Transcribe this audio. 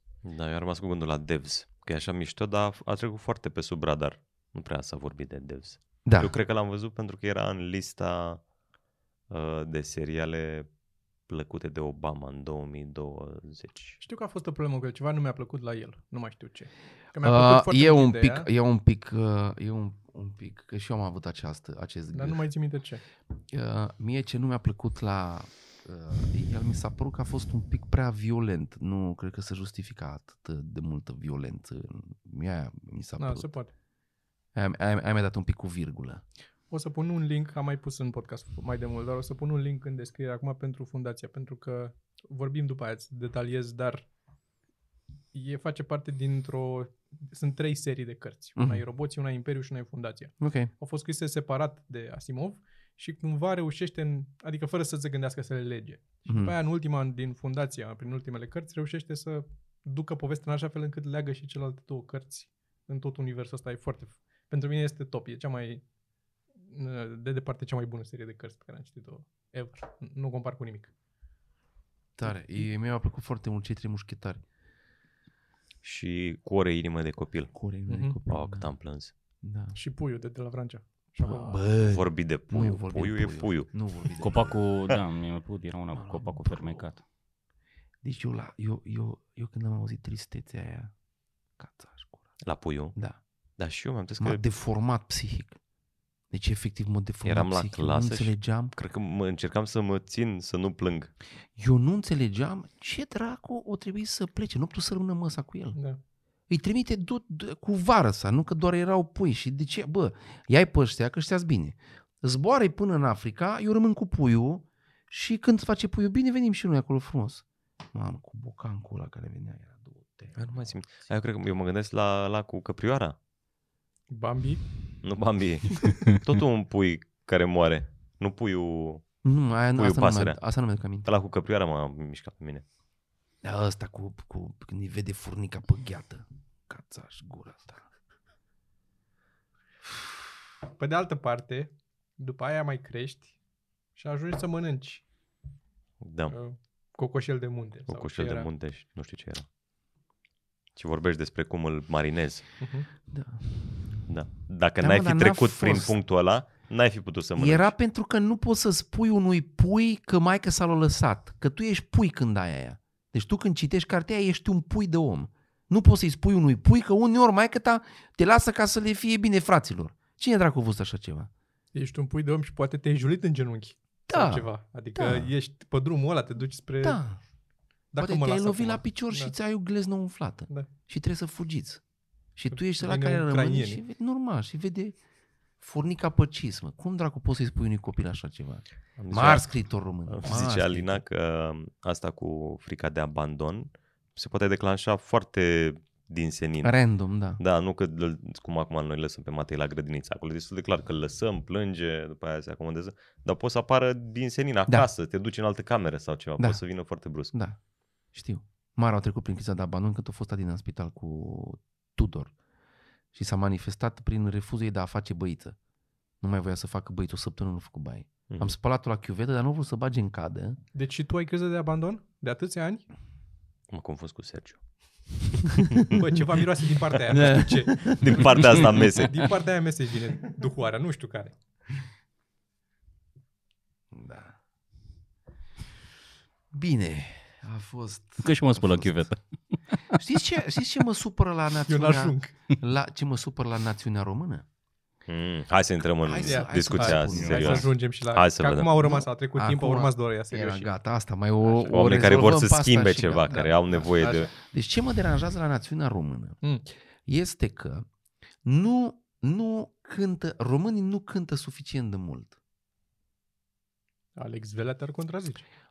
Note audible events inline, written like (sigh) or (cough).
Da, eu am rămas cu gândul la devs, că e așa mișto, dar a trecut foarte pe sub radar. Nu prea s-a vorbit de devs. Da. Eu cred că l-am văzut pentru că era în lista uh, de seriale plăcute de Obama în 2020. Știu că a fost o problemă că ceva nu mi-a plăcut la el, nu mai știu ce. Că mi-a plăcut Uh, foarte e, mult un ideea, pic, e un pic, uh, e un, un pic, că și eu am avut această, acest Dar gând. nu mai țin minte ce. Uh, mie ce nu mi-a plăcut la uh, el mi s-a părut că a fost un pic prea violent. Nu cred că se justifica atât de multă violență. Mie aia mi s-a Da, părut. se poate. Aia, aia, aia mi-a dat un pic cu virgulă. O să pun un link, am mai pus în podcast mai de mult, dar o să pun un link în descriere acum pentru fundația, pentru că vorbim după aia, îți detaliez, dar e face parte dintr-o... Sunt trei serii de cărți. Una Mhm. e roboții, una e Imperiu și una e fundația. Ok. Au fost scrise separat de Asimov și cumva reușește, în, adică fără să se gândească să le lege. Mhm. După Păi aia, în ultima, din fundația, prin ultimele cărți, reușește să ducă povestea în așa fel încât leagă și celelalte două cărți în tot universul ăsta. E foarte... Pentru mine este top. E cea mai... uh, De departe, cea mai bună serie de cărți pe care am citit-o ever. Nu compar cu nimic. Tare. E, mi-a plăcut foarte mult cei trei mușchetari. Și cu ore inimă de copil. Corei Mhm. Oh, cât am plâns. Ah, Da. Și puiul de, de la Vrancea. Și acum... Bă, Vorbi de nu puiu. vorbim Puiu e puiu. Nu vorbi de Copacul, da, mi-a plăcut, era una cu copacul fermecat. Deci eu, la, eu, eu, eu când am auzit tristețea aia, la puiul. Da. Dar și eu mi-am zis M-a că deformat psihic. Deci efectiv mă deformat Eram la psihic. Eu clasă nu și- înțelegeam. cred că mă încercam să mă țin să nu plâng. Eu nu înțelegeam ce dracu o trebuie să plece. Nu pot să rămână măsa cu el. Da. Îi trimite du- du- cu vară sa, nu că doar erau pui. Și de ce? Bă, ia-i pe ăștia, că ăștia bine. Zboare până în Africa, eu rămân cu puiul și când face puiul bine, venim și noi acolo frumos. Mamă, cu bocancul ăla care venea, era du-te. Eu nu mai simt. Eu cred că eu mă gândesc la, la cu căprioara, Bambi. nu (laughs) Bambi. Tot un pui care moare. Nu puiul... Nu, Mhm, aia, Puiul, asta, nu mai, pasărea. asta nu mi-aduc aminte. Ăla cu căprioara m-a mișcat pe mine. Da, ăsta cu, cu, când îi vede furnica pe gheată. Cațaș, gura asta. Pe de altă parte, după aia mai crești și ajungi să mănânci Da. uh, cocoșel de munte. sau Cocoșel ce de era. munte și nu știu ce era. Și vorbești despre cum îl marinezi. Mhm. Da. Da. Dacă Da, n-ai mă, fi dar n-a trecut fost. prin punctul ăla, n-ai fi putut să mănânci. Era pentru că nu poți să spui unui pui că maică s-a l-a lăsat. Că tu ești pui când ai aia. Deci tu când citești cartea aia, ești un pui de om. Nu poți să-i spui unui pui că uneori maică ta te lasă ca să le fie bine fraților. Cine dracu a văzut așa ceva? Ești un pui de om și poate te-ai julit în genunchi. Da, Sau ceva. Adică da. ești pe drumul ăla, te duci spre... da. Poate mă te-ai las lovit acum. la picior Da. și ți-ai o gleznă umflată. Da. Și trebuie să fugiți. Și tu ești la Vine care rămâne ucraienii. și vede, normal, și vede furnica pe cismă. Cum dracu poți să-i spui unui copil așa ceva? Am zis- (laughs) Mari scriitor român. Îmi mari Zice scriitor. Alina că asta cu frica de abandon se poate declanșa foarte din senin. Random, da. Da, nu că îl- cum acum noi îl lăsăm pe Matei la grădiniță. Acolo e destul de clar că îl lăsăm, plânge, după aia se acomodează. Dar poți să apară din senin acasă, te duci în altă cameră sau ceva. Da. Poți să vină foarte brusc. Da, știu. Mara a trecut prin criza de abandon când a fost din în spital cu Tudor și s-a manifestat prin refuzul ei de a face băiță. Nu mai voia să facă băiță o săptămână, nu a făcut baie. Mhm. Am spălat-o la chiuvetă, dar nu a vrut să bage în cadă. Deci și tu ai criză de abandon? De atâția (laughs) ani? Mă confuz cu Sergiu. Bă, ceva miroase din partea Da. aia, nu știu ce. Din partea asta a mesei. Din partea aia mesej vine duhoarea, nu știu care. Da. Bine, a fost... Că și mă spun la fost. chiuvetă. Știți ce, știți ce mă supără la (laughs) Eu națiunea, n-ajung. la, ce mă supără la națiunea română? Mm, hai să intrăm în Hai să- hai să- discuția hai să- Hai să serioasă. ajungem și la... Hai să că vedem. acum au rămas, a trecut Acum timp, au rămas doar ea, serios. Era și- gata, asta mai o, o Oamenii care vor rezolvăm să pe asta schimbe și ceva, gata. care au nevoie Așa. de... Deci ce mă deranjează la națiunea română Mm. este că nu, nu cântă, românii nu cântă suficient de mult. Alex Velea te-ar contrazice.